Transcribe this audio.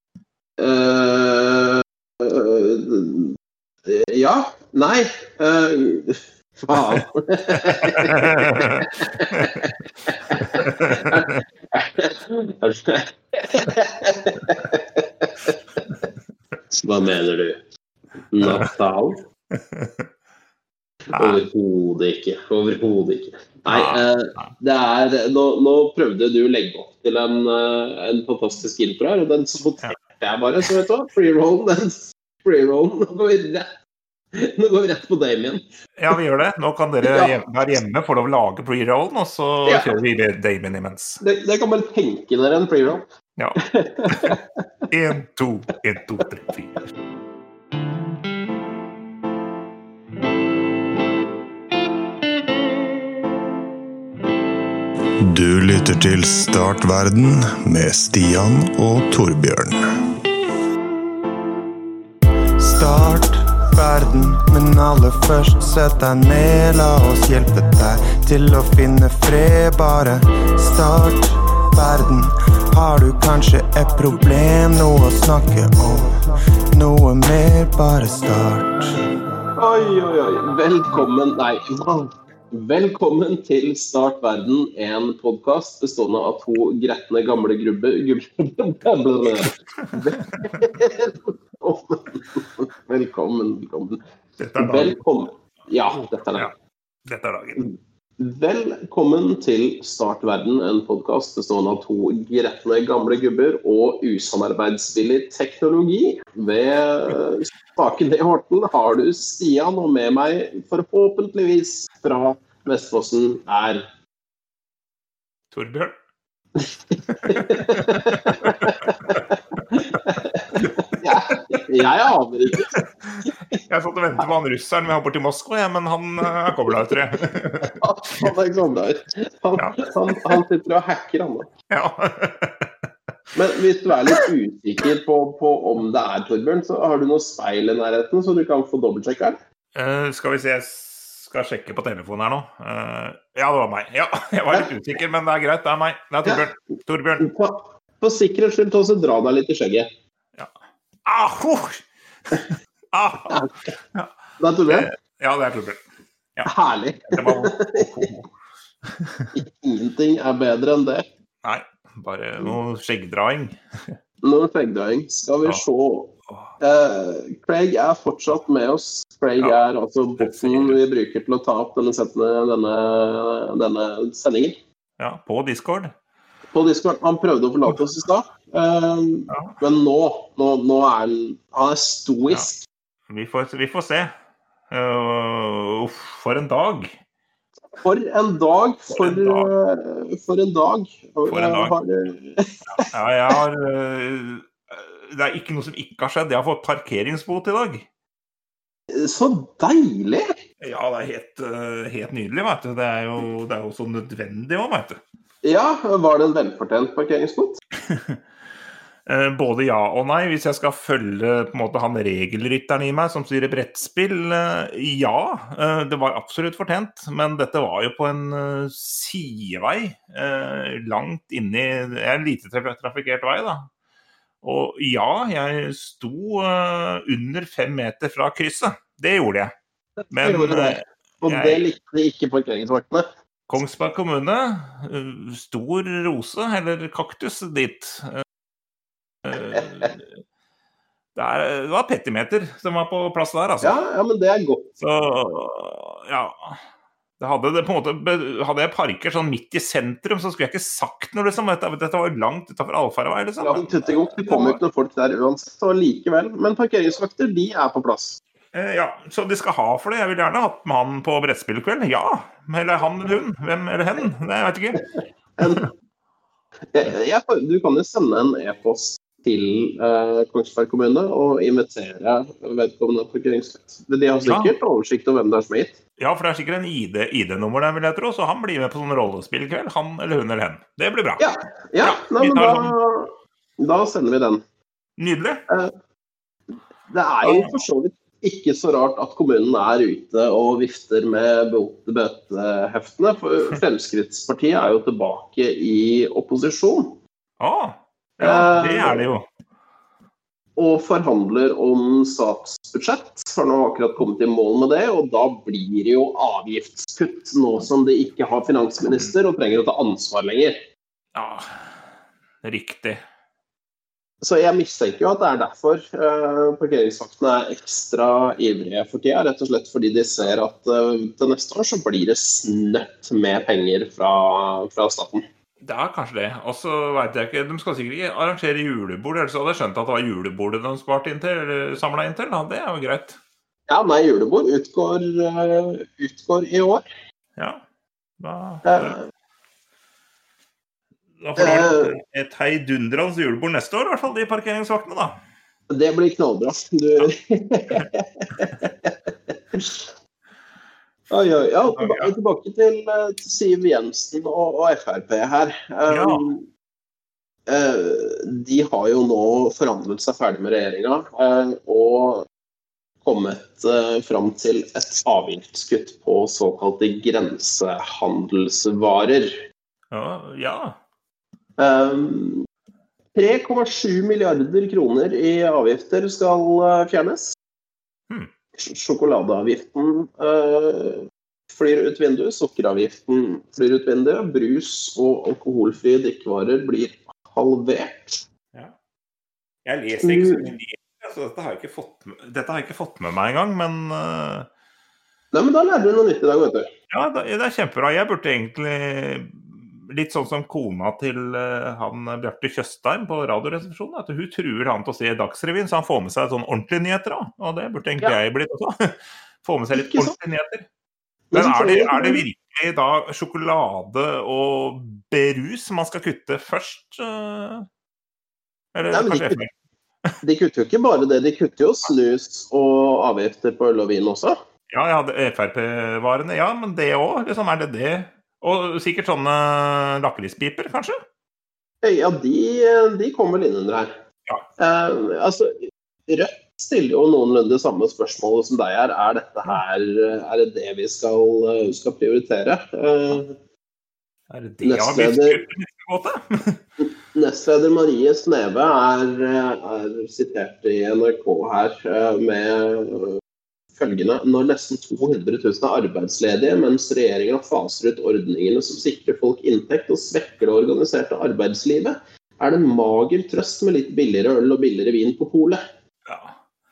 Uh, uh, ja. Nei. Uh, faen. Hva mener du? Nasal? Overhodet ikke. Overhodet ikke. Nei, eh, det er nå, nå prøvde du å legge opp til en, eh, en fantastisk intro her, og den saboterte jeg bare. Så vet du hva, free roll, den free roll, Nå går vi rett, nå går vi rett på Damien. Ja, vi gjør det. Nå kan dere Ja. være hjemme, få lov å lage pre-rollen, og så Ja. kjører vi Damien imens. Det, det kan bare tenke dere en free roll. Ja. Én, to, én, to, tre, fire. Du lytter til Startverden med Stian og Torbjørn. Start verden, men aller først sett deg ned. La oss hjelpe deg til å finne fred. Bare start verden. Har du kanskje et problem, noe å snakke om? Noe mer, bare start. Oi, oi, oi. Velkommen Nei. Velkommen til Start verden, en podkast bestående av to gretne gamle grubbe... Velkommen. Velkommen, velkommen. Dette er dagen. Velkommen. Ja, dette er dagen. Dette er dagen. Velkommen til Start verden, en podkast bestående av to gretne gamle gubber og usamarbeidsvillig teknologi. Ved spaken i Horten har du Stian, og med meg forhåpentligvis fra Vestfossen er Torbjørn. Jeg, aner ikke. Jeg satt og ventet på han russeren vi har borti Moskva, ja, men han eh, er kobla ut, tror jeg. Han er ikke sånn der. Han, han, han sitter og hacker, han da. Ja. Men hvis du er litt usikker på, på om det er Torbjørn, så har du noe speil i nærheten, så du kan få dobbeltsjekka den? Uh, skal vi se, jeg skal sjekke på telefonen her nå. Uh, ja, det var meg. Ja, jeg var litt usikker, men det er greit. Det er meg. Det er Torbjørn. Torbjørn. På, på sikkerhets skyld, ta så dra deg litt i skjegget. Ah, huh. ah. Det er Torbjørn? Ja, det er Torbjørn. Herlig. Ingenting er bedre enn det. Nei, bare noe skjeggdraing. Noe skjeggdraing. Skal vi Ja. se. Eh, Craig er fortsatt med oss. Craig Ja. er altså botten vi bruker til å ta opp denne, denne, denne sendingen. Ja, på Discord. På Discord. Han prøvde å forlate oss i stad, eh, Ja. men nå, nå, nå er han Han er stoisk. Vi får, vi får se. Uh, for en dag. For en dag! For, For en eh, for en dag. For en dag. eh, Ja, jeg har Det er ikke noe som ikke har skjedd. Jeg har fått parkeringsbot i dag. Så deilig! Ja, det er helt, helt nydelig, veit du. Det er jo, det er jo så nødvendig òg, veit du. Ja, var det en velfortjent parkeringsbot? Eh, Både ja og nei, hvis jeg skal følge på en måte han regelrytteren i meg som styrer brettspill. eh, Ja, eh, det var absolutt fortjent, men dette var jo på en sidevei. Langt inni En lite traf- trafikkert vei, da. Og ja, jeg sto under fem meter fra krysset. Det gjorde jeg. Men det. Og jeg- det likte ikke parkeringsvaktene. Kongsberg kommune, stor rose, eller kaktus, dit. Det, er, det var petimeter som var på plass der, altså. Ja, ja, men det er godt. Så ja. Det hadde, det måte, hadde jeg parker sånn midt i sentrum, så skulle jeg ikke sagt noe, liksom. Dette, dette var langt utafor allfarvei, liksom. Ja, ute. Det kommer jo ikke noen folk der uansett. Og likevel. Men parkeringsvakter, de er på plass. Eh, Ja, så de skal ha for det. Jeg vil gjerne hatt med han på brettspillkveld. Ja. Eller han eller hun. Hvem eller hen. Det jeg veit ikke. En, jeg, jeg, du kan jo sende en e-post til eh, Kongsberg kommune og invitere vedkommende parkeringsvakt. De har sikkert oversikt over hvem det er som er gitt. Ja, for det er sikkert en ID, ID-nummer der, vil jeg tro, så han blir med på sånn rollespillkveld. Han eller hun eller hen. Det blir bra. Ja, ja, Ja, nei, men da, da sender vi den. Nydelig. Det er jo for så vidt ikke så rart at kommunen er ute og vifter med bøteheftene. For Fremskrittspartiet er jo tilbake i opposisjon. Å, ja, det er det jo. Og forhandler om statsbudsjett. Har nå akkurat kommet i mål med det. Og da blir det jo avgiftskutt, nå som de ikke har finansminister og trenger å ta ansvar lenger. Ja, riktig. Så jeg mistenker jo at det er derfor uh, parkeringsvaktene er ekstra ivrige for tida. Rett og slett fordi de ser at uh, til neste år så blir det snøtt med penger fra, fra staten. Det er kanskje det. Og så veit jeg ikke De skal sikkert ikke arrangere julebord, ellers hadde jeg skjønt at det var julebordet de sparte inn til, eller samla inn til. Da. Det er jo greit. Ja, nei, julebord utgår, uh, utgår i år. Ja. Da da får du et heidundrende julebord neste år, i hvert fall, de parkeringsvaktene, da. Det blir knallbra. Du... oi, oi. Ja, tilbake, tilbake til, til, Siv Jensen og, og Frp her. Um, ja. uh, de har jo nå forhandlet seg ferdig med regjeringa uh, og kommet uh, fram til et avgiftskutt på såkalte grensehandelsvarer. Ja, Um, 3,7 ehm, milliarder kroner i avgifter skal eh, fjernes. Hmm. Sjokoladeavgiften uh, flyr ut vinduet, sukkeravgiften flyr ut vinduet. Brus og alkoholfrie drikkevarer blir halvert. Ja. Jeg leser ikke så mye så dette har, jeg ikke fått, dette har jeg ikke fått med meg engang, men uh... Nei, men da lærer du noe nytt i dag, vet du. Ja, det er kjempebra. Jeg burde egentlig litt sånn som kona til uh, han Bjarte Tjøstheim på Radioresepsjonen. At hun truer han til å se Dagsrevyen, så han får med seg sånn ordentlige nyheter. Da. Og det burde egentlig ja. jeg blitt også. få med seg litt ordentlige nyheter. Men er det, er det, virkelig da sjokolade og berus man skal kutte først? Uh, eller Nei, kanskje de, kutter, de kutter jo ikke bare det, de kutter jo snus og avgifter på øl og vin også. Ja, ja Frp-varene. Ja, men det òg. Liksom, er det det og sikkert sånne lakrispiper, kanskje? Ja, de, de kommer vel inn under her. Ja. Uh, altså, Rødt stiller jo noenlunde samme spørsmål som deg her. Er dette her er det det vi skal, skal prioritere? Uh, er det det nestleder, nestleder Marie Sneve er, er, sitert i NRK her med følgende når nesten 200 000 er arbeidsledige, mens regjeringa faser ut ordningene som sikrer folk inntekt og svekker det organiserte arbeidslivet, er det mager trøst med litt billigere øl og billigere vin på polet. Ja.